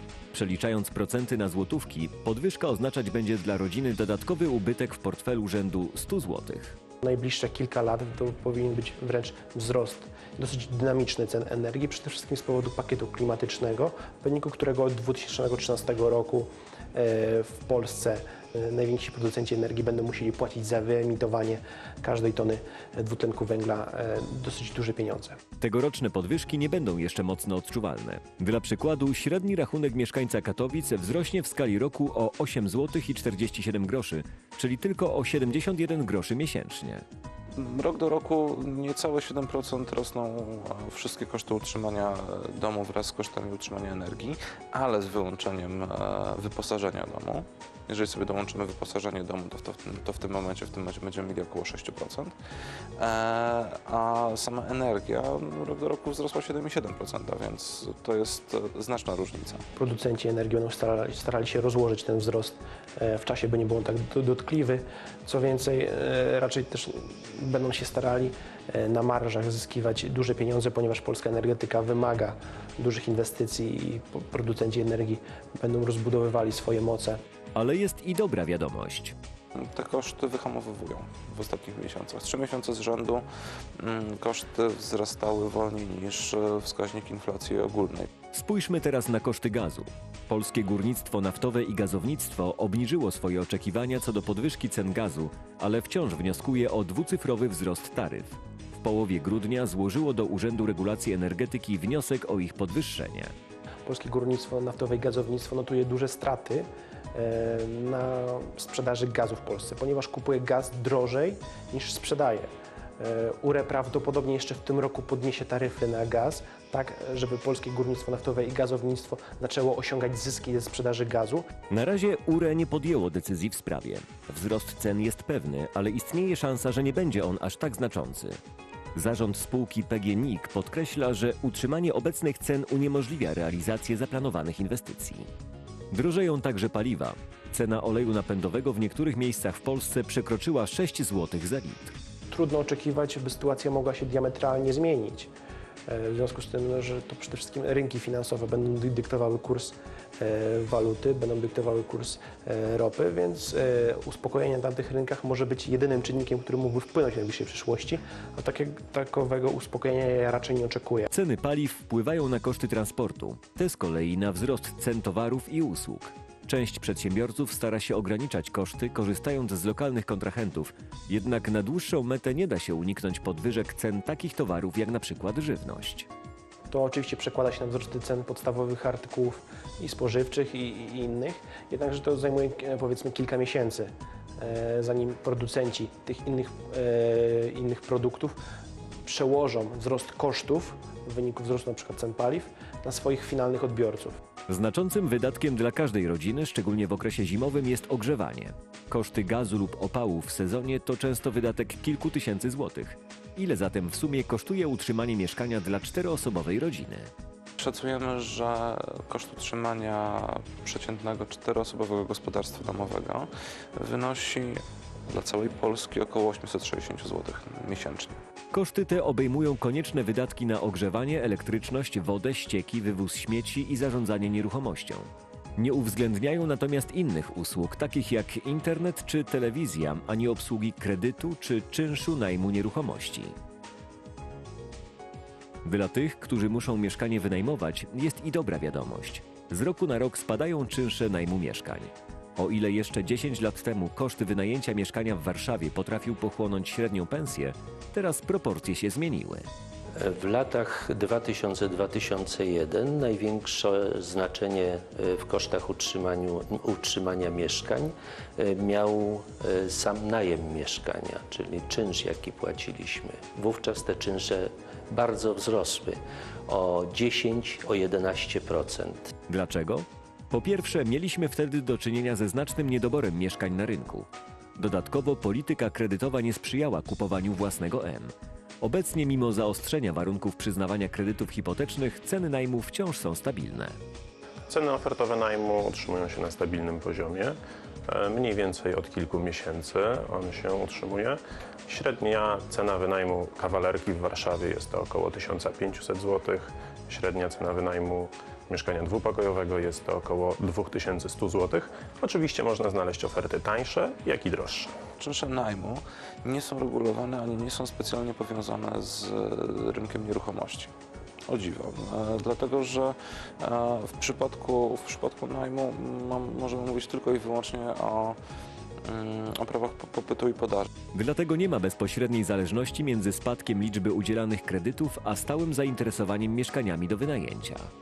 Przeliczając procenty na złotówki, podwyżka oznaczać będzie dla rodziny dodatkowy ubytek w portfelu rzędu 100 złotych. Najbliższe kilka lat to powinien być wręcz wzrost dosyć dynamiczny cen energii, przede wszystkim z powodu pakietu klimatycznego, w wyniku którego od 2013 roku e, w Polsce najwięksi producenci energii będą musieli płacić za wyemitowanie każdej tony dwutlenku węgla e, dosyć duże pieniądze. Tegoroczne podwyżki nie będą jeszcze mocno odczuwalne. Dla przykładu, średni rachunek mieszkańca Katowic wzrośnie w skali roku o 8 zł i 47 groszy, czyli tylko o 71 groszy miesięcznie. Rok do roku niecałe 7% rosną e, wszystkie koszty utrzymania e, domu wraz z kosztami utrzymania energii, ale z wyłączeniem e, wyposażenia domu. Jeżeli sobie dołączymy wyposażenie domu, to w, to, to w tym momencie w tym momencie będziemy mieli około 6%. E, a sama energia no, rok do roku wzrosła 7,7%, więc to jest e, znaczna różnica. Producenci energii będą starali, starali się rozłożyć ten wzrost e, w czasie, by nie był on tak do- dotkliwy. Co więcej, raczej też będą się starali na marżach zyskiwać duże pieniądze, ponieważ polska energetyka wymaga dużych inwestycji i producenci energii będą rozbudowywali swoje moce. Ale jest i dobra wiadomość. Te koszty wyhamowywują w ostatnich miesiącach. Trzy miesiące z rzędu mm, koszty wzrastały wolniej niż e, wskaźnik inflacji ogólnej. Spójrzmy teraz na koszty gazu. Polskie górnictwo naftowe i gazownictwo obniżyło swoje oczekiwania co do podwyżki cen gazu, ale wciąż wnioskuje o dwucyfrowy wzrost taryf. W połowie grudnia złożyło do Urzędu Regulacji Energetyki wniosek o ich podwyższenie. Polskie górnictwo naftowe i gazownictwo notuje duże straty na sprzedaży gazu w Polsce, ponieważ kupuje gaz drożej niż sprzedaje. E, URE prawdopodobnie jeszcze w tym roku podniesie taryfy na gaz, tak żeby polskie górnictwo naftowe i gazownictwo zaczęło osiągać zyski ze sprzedaży gazu. Na razie URE nie podjęło decyzji w sprawie. Wzrost cen jest pewny, ale istnieje szansa, że nie będzie on aż tak znaczący. Zarząd spółki PGNiG podkreśla, że utrzymanie obecnych cen uniemożliwia realizację zaplanowanych inwestycji. Drożeją także paliwa. Cena oleju napędowego w niektórych miejscach w Polsce przekroczyła 6 zł za litr. Trudno oczekiwać, by sytuacja mogła się diametralnie zmienić. E, W związku z tym, no, że to przede wszystkim rynki finansowe będą dy- dyktowały kurs e, waluty, będą dyktowały kurs e, ropy, więc uspokojenie na tych rynkach może być jedynym czynnikiem, który mógłby wpłynąć w najbliższej przyszłości, a takiego, takowego uspokojenia ja raczej nie oczekuję. Ceny paliw wpływają na koszty transportu, te z kolei na wzrost cen towarów i usług. Część przedsiębiorców stara się ograniczać koszty, korzystając z lokalnych kontrahentów, jednak na dłuższą metę nie da się uniknąć podwyżek cen takich towarów jak na przykład żywność. To oczywiście przekłada się na wzrosty cen podstawowych artykułów i spożywczych i, i innych, jednakże to zajmuje e, powiedzmy kilka miesięcy, e, zanim producenci tych innych, e, innych produktów przełożą wzrost kosztów w wyniku wzrostu przykład cen paliw na swoich finalnych odbiorców. Znaczącym wydatkiem dla każdej rodziny, szczególnie w okresie zimowym, jest ogrzewanie. Koszty gazu lub opału w sezonie to często wydatek kilku tysięcy złotych. Ile zatem w sumie kosztuje utrzymanie mieszkania dla czteroosobowej rodziny? Szacujemy, że koszt utrzymania przeciętnego czteroosobowego gospodarstwa domowego wynosi dla całej Polski około 860 zł miesięcznie. Koszty te obejmują konieczne wydatki na ogrzewanie, elektryczność, wodę, ścieki, wywóz śmieci i zarządzanie nieruchomością. Nie uwzględniają natomiast innych usług, takich jak internet czy telewizja, ani obsługi kredytu czy czynszu najmu nieruchomości. Dla tych, którzy muszą mieszkanie wynajmować, jest i dobra wiadomość. Z roku na rok spadają czynsze najmu mieszkań. O ile jeszcze 10 lat temu koszt wynajęcia mieszkania w Warszawie potrafił pochłonąć średnią pensję, teraz proporcje się zmieniły. W latach 2000-2001 największe znaczenie e, w kosztach utrzymania mieszkań e, miał e, sam najem mieszkania, czyli czynsz, jaki płaciliśmy. Wówczas te czynsze bardzo wzrosły o 10, o 11%. Dlaczego? Po pierwsze, mieliśmy wtedy do czynienia ze znacznym niedoborem mieszkań na rynku. Dodatkowo polityka kredytowa nie sprzyjała kupowaniu własnego M. Obecnie, mimo zaostrzenia warunków przyznawania kredytów hipotecznych, ceny najmu wciąż są stabilne. Ceny ofertowe najmu utrzymują się na stabilnym poziomie. E, Mniej więcej od kilku miesięcy on się utrzymuje. Średnia cena wynajmu kawalerki w Warszawie jest to około 1500 zł. Średnia cena wynajmu mieszkania dwupokojowego jest to około 2100 zł. Oczywiście można znaleźć oferty tańsze, jak i droższe. Czynsze najmu nie są regulowane ani nie są specjalnie powiązane z e, rynkiem nieruchomości. O dziwo, e, dlatego że e, w przypadku, w przypadku najmu mam, możemy mówić tylko i wyłącznie o, mm, o prawach po- popytu i podaży. Dlatego nie ma bezpośredniej zależności między spadkiem liczby udzielanych kredytów a stałym zainteresowaniem mieszkaniami do wynajęcia.